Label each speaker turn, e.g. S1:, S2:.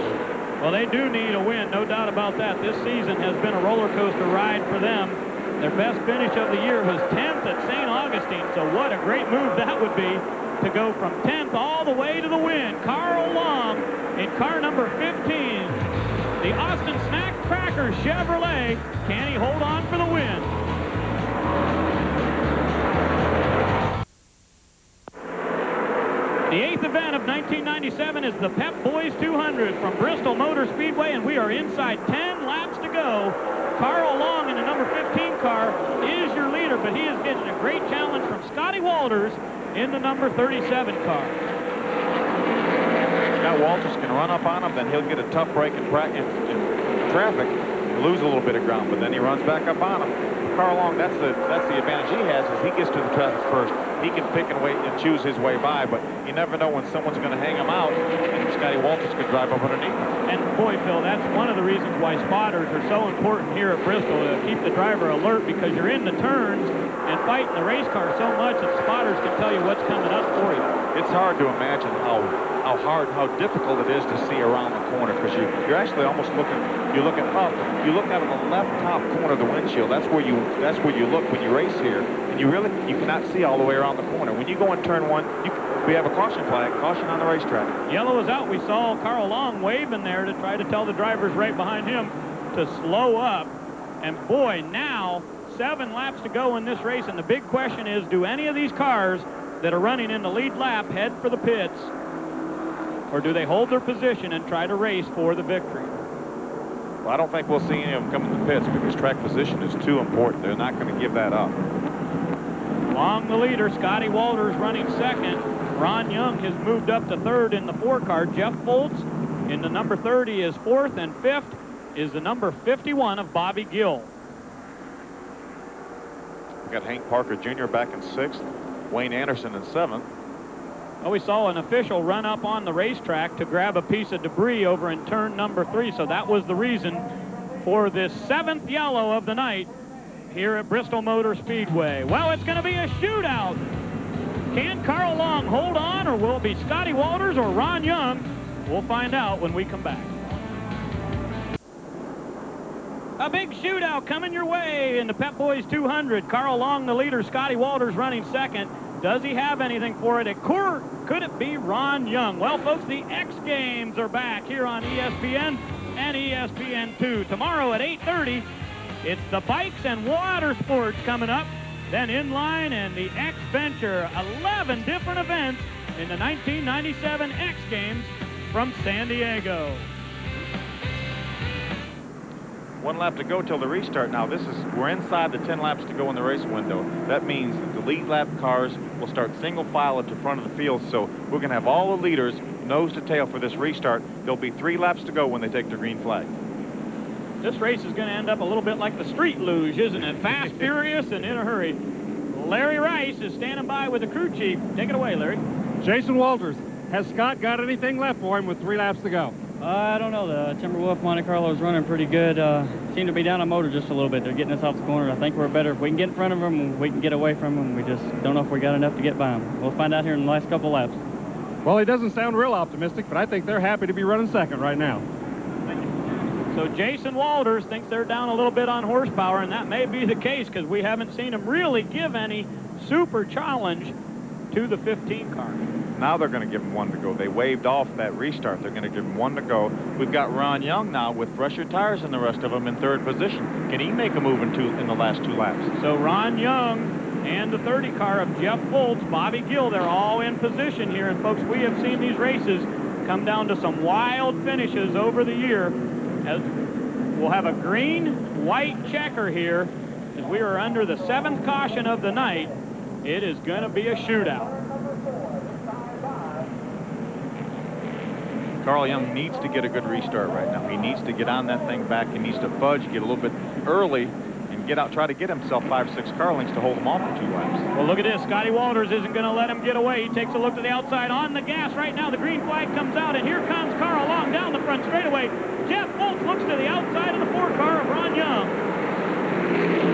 S1: Well, they do need a win, no doubt about that. This season has been a roller coaster ride for them. Their best finish of the year was 10th at St. Augustine, so what a great move that would be to go from 10th all the way to the win. Carl Long in car number 15. The Austin Snack Cracker Chevrolet. Can he hold on for the win? The eighth event of 1997 is the Pep Boys 200 from Bristol Motor Speedway, and we are inside 10 laps to go. Carl Long in the number 15 car is your leader, but he is getting a great challenge from Scotty Walters in the number 37 car.
S2: Scott Walters can run up on him, then he'll get a tough break in, in, in traffic, lose a little bit of ground, but then he runs back up on him. Carl Long, that's the that's the advantage he has is he gets to the traffic first. He can pick and wait and choose his way by, but you never know when someone's going to hang him out, and Scotty Walters could drive up underneath.
S1: And boy, Phil, that's one of the reasons why spotters are so important here at Bristol to keep the driver alert because you're in the turns and fighting the race car so much that spotters can tell you what's coming up for you.
S2: It's hard to imagine how how hard, how difficult it is to see around the corner because you, you're actually almost looking, you're looking up, you look out of the left top corner of the windshield. That's where you, that's where you look when you race here, and you really, you cannot see all the way around the corner. When you go in turn one, you, we have a caution flag, caution on the racetrack.
S1: Yellow is out. We saw Carl Long waving there to try to tell the drivers right behind him to slow up. And boy, now seven laps to go in this race, and the big question is, do any of these cars that are running in the lead lap head for the pits or do they hold their position and try to race for the victory?
S2: Well, I don't think we'll see any of them come in the pits because track position is too important. They're not going to give that up.
S1: Long the leader, Scotty Walters running second. Ron Young has moved up to third in the four car. Jeff Fultz in the number 30 is fourth, and fifth is the number 51 of Bobby Gill.
S2: We've got Hank Parker Jr. back in sixth, Wayne Anderson in seventh.
S1: Well, we saw an official run up on the racetrack to grab a piece of debris over in turn number three, so that was the reason for this seventh yellow of the night here at Bristol Motor Speedway. Well, it's going to be a shootout. Can Carl Long hold on, or will it be Scotty Walters or Ron Young? We'll find out when we come back. A big shootout coming your way in the Pep Boys 200. Carl Long, the leader. Scotty Walters running second. Does he have anything for it? At court, could it be Ron Young? Well, folks, the X Games are back here on ESPN and ESPN2. Tomorrow at 8.30, it's the bikes and water sports coming up. Then inline and the X Venture. 11 different events in the 1997 X Games from San Diego.
S2: One lap to go till the restart. Now this is we're inside the 10 laps to go in the race window. That means that the lead lap cars will start single file at the front of the field. So we're going to have all the leaders nose to tail for this restart. There'll be three laps to go when they take the green flag.
S1: This race is going to end up a little bit like the street luge, isn't it? Fast, furious, and in a hurry. Larry Rice is standing by with the crew chief. Take it away, Larry.
S3: Jason Walters, has Scott got anything left for him with three laps to go?
S4: Uh, I don't know. The Timberwolf Monte Carlo is running pretty good. Uh, seem to be down a motor just a little bit. They're getting us off the corner. I think we're better. If we can get in front of them, we can get away from them. We just don't know if we got enough to get by them. We'll find out here in the last couple laps.
S3: Well, he doesn't sound real optimistic, but I think they're happy to be running second right now.
S1: So Jason Walters thinks they're down a little bit on horsepower, and that may be the case because we haven't seen him really give any super challenge to the 15 car.
S2: Now they're going to give him one to go. They waved off that restart. They're going to give him one to go. We've got Ron Young now with fresher tires than the rest of them in third position. Can he make a move in, two, in the last two laps?
S1: So Ron Young and the 30 car of Jeff Fultz, Bobby Gill, they're all in position here. And folks, we have seen these races come down to some wild finishes over the year. As we'll have a green, white checker here as we are under the seventh caution of the night. It is going to be a shootout.
S2: Carl Young needs to get a good restart right now. He needs to get on that thing back. He needs to fudge, get a little bit early, and get out, try to get himself five, six car lengths to hold him off for two laps.
S1: Well, look at this. Scotty Walters isn't going to let him get away. He takes a look to the outside on the gas right now. The green flag comes out, and here comes Carl Long down the front straightaway. Jeff Fultz looks to the outside of the four car of Ron Young.